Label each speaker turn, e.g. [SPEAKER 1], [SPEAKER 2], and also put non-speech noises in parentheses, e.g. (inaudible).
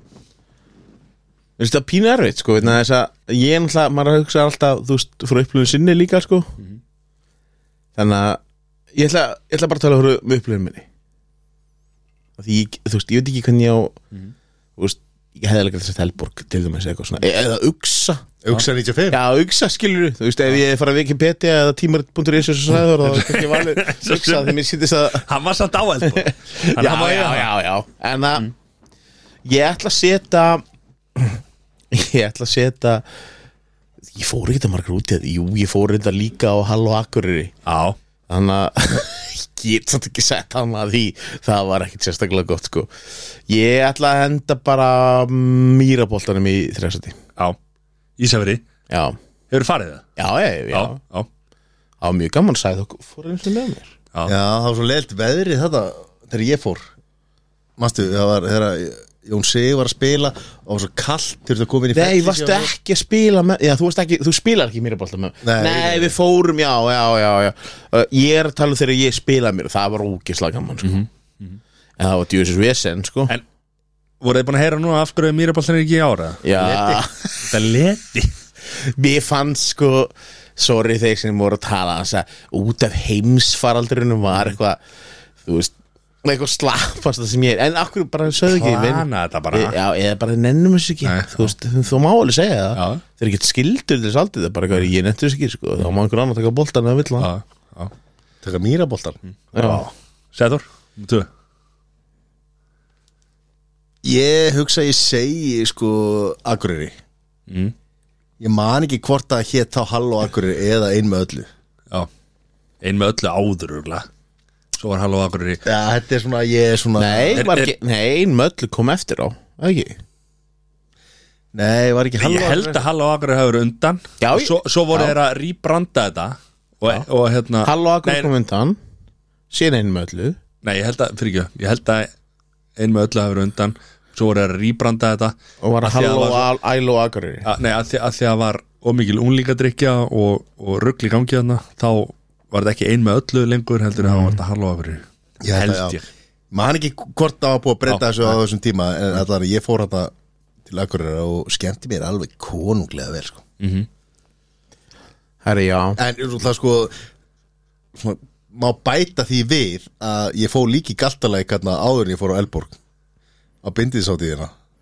[SPEAKER 1] Þú veist það er pínu erfitt sko vegna þess að ég er náttúrulega, maður hugsa alltaf þú veist, frá upplifun sinni líka sko þannig að ég ætla, ég ætla bara að tala frá um upplifun minni Af því ég, þú veist, ég veit ekki hvernig ég á þú veist, ég hefði alveg þess að Telborg til dæmis eitthvað svona, e- eða Uxa
[SPEAKER 2] Uxa 95
[SPEAKER 1] Já, Uxa skilur þú veist, ef ég fara að Wikipedia eða tímarit.is og svo sæður þá kannski valið Uxa því mér sýttist að
[SPEAKER 3] Hann var samt sko. áhæld
[SPEAKER 2] (laughs)
[SPEAKER 1] já, já, já, já En að Ég ætla að setja (laughs) Ég ætla að setja Ég fór ekki það margar út í það Jú, ég fór þetta líka á Halló Akureyri
[SPEAKER 3] Já,
[SPEAKER 1] Þannig að (laughs) Ég get samt ekki sett hann að því Það var ekkit sérstaklega gott sko Ég ætla að henda bara Mýraboltanum í þrjafsæti
[SPEAKER 3] já Ísafri,
[SPEAKER 1] Já,
[SPEAKER 3] hefur farið það?
[SPEAKER 1] já, já, já
[SPEAKER 3] já,
[SPEAKER 1] Það var mjög gaman sæð okkur Fór einu sinni með mér
[SPEAKER 2] Já, það var svo leilt veðrið þetta þegar ég fór Manstu, það var þegar Jón Sig var að spila og það var svo kallt þegar þú komin í
[SPEAKER 1] Nei,
[SPEAKER 2] ferli-
[SPEAKER 1] varstu ekki að spila með Já, þú, varst ekki, þú spilar ekki mér bólta með
[SPEAKER 2] Nei,
[SPEAKER 1] Nei,
[SPEAKER 2] ég-
[SPEAKER 1] við fórum, já, já, já, já. Uh, Ég er að tala um þegar ég spilaði mér Það var ógislega gaman, sko En það var djúsis vesen, sko
[SPEAKER 3] Mhm, En- Voruð þið búin að heyra núna af hverju Mýraboltan er ekki í ára?
[SPEAKER 1] Já,
[SPEAKER 3] Þetta er leti
[SPEAKER 1] (laughs) mér fannst, sko Sorry þeir sem voru að tala þess að Út af heimsfaraldurinu var eitthvað Þú veist eitthvað slappast það sem ég er en akkur bara sögðu ekki við-
[SPEAKER 3] Plana þetta bara.
[SPEAKER 1] já, eða bara nennum þessu ekki
[SPEAKER 3] Nei,
[SPEAKER 1] þú veist, þú má alveg segja það
[SPEAKER 3] Já.
[SPEAKER 1] þeir eru ekkert skildur til þess aldrei það er bara eitthvað, ég nettu þessu ekki sko. þá má einhver annar taka boltan eða vill hann
[SPEAKER 3] Já, já
[SPEAKER 2] Taka mýraboltan
[SPEAKER 1] Já.
[SPEAKER 3] Sæður, þú
[SPEAKER 2] Ég hugsa að ég segi sko Akureyri
[SPEAKER 1] Mm.
[SPEAKER 2] Ég man ekki hvort að hétt þá Halló Akureyri eða ein með öllu
[SPEAKER 3] Já, ein með öllu áður örgulega Svo var Halló Akureyri
[SPEAKER 2] Já, þetta er svona, ég er svona
[SPEAKER 1] nei,
[SPEAKER 3] Er-
[SPEAKER 1] var
[SPEAKER 3] er-
[SPEAKER 1] ekki, nei, möll kom eftir á eða ekki
[SPEAKER 2] Nei, var ekki Halló
[SPEAKER 3] Ég held að Halló Akureyri hafi verið undan
[SPEAKER 1] Já,
[SPEAKER 3] Og
[SPEAKER 1] ég-
[SPEAKER 3] Svo, svo voru þeir að rýbranda þetta og, og hérna
[SPEAKER 1] Halló Akur
[SPEAKER 3] Nei,
[SPEAKER 1] kom undan síðan einn möllu
[SPEAKER 3] Nei, ég held að, fyrir ekki, ég held að ein með öllu hafi verið undan Svo voru þeir að rýbranda þetta
[SPEAKER 1] og var
[SPEAKER 3] Af því að
[SPEAKER 1] Halló
[SPEAKER 3] það var
[SPEAKER 1] Al- Æló Akur já,
[SPEAKER 3] að, Nei, að því að, því að var ómikil unlingadrykja og, og ruggli gangi þarna Þá var þetta ekki ein með öllu lengur heldur en þá
[SPEAKER 1] Mm.
[SPEAKER 3] var þetta Halló Akureyri
[SPEAKER 2] Ég held að, já.
[SPEAKER 3] Held ég
[SPEAKER 2] Man ekki hvort það var búið að breyta
[SPEAKER 3] Já,
[SPEAKER 2] þessu á þessum tíma En allan, ég fór þetta til Akureyri og skemmti mér alveg konunglega vel sko.
[SPEAKER 1] herri, já.
[SPEAKER 2] En það sko svona, Má bæta því við að ég fór líki galtalæk hérna áður en ég fór á Elborg á bindiðsáttíðina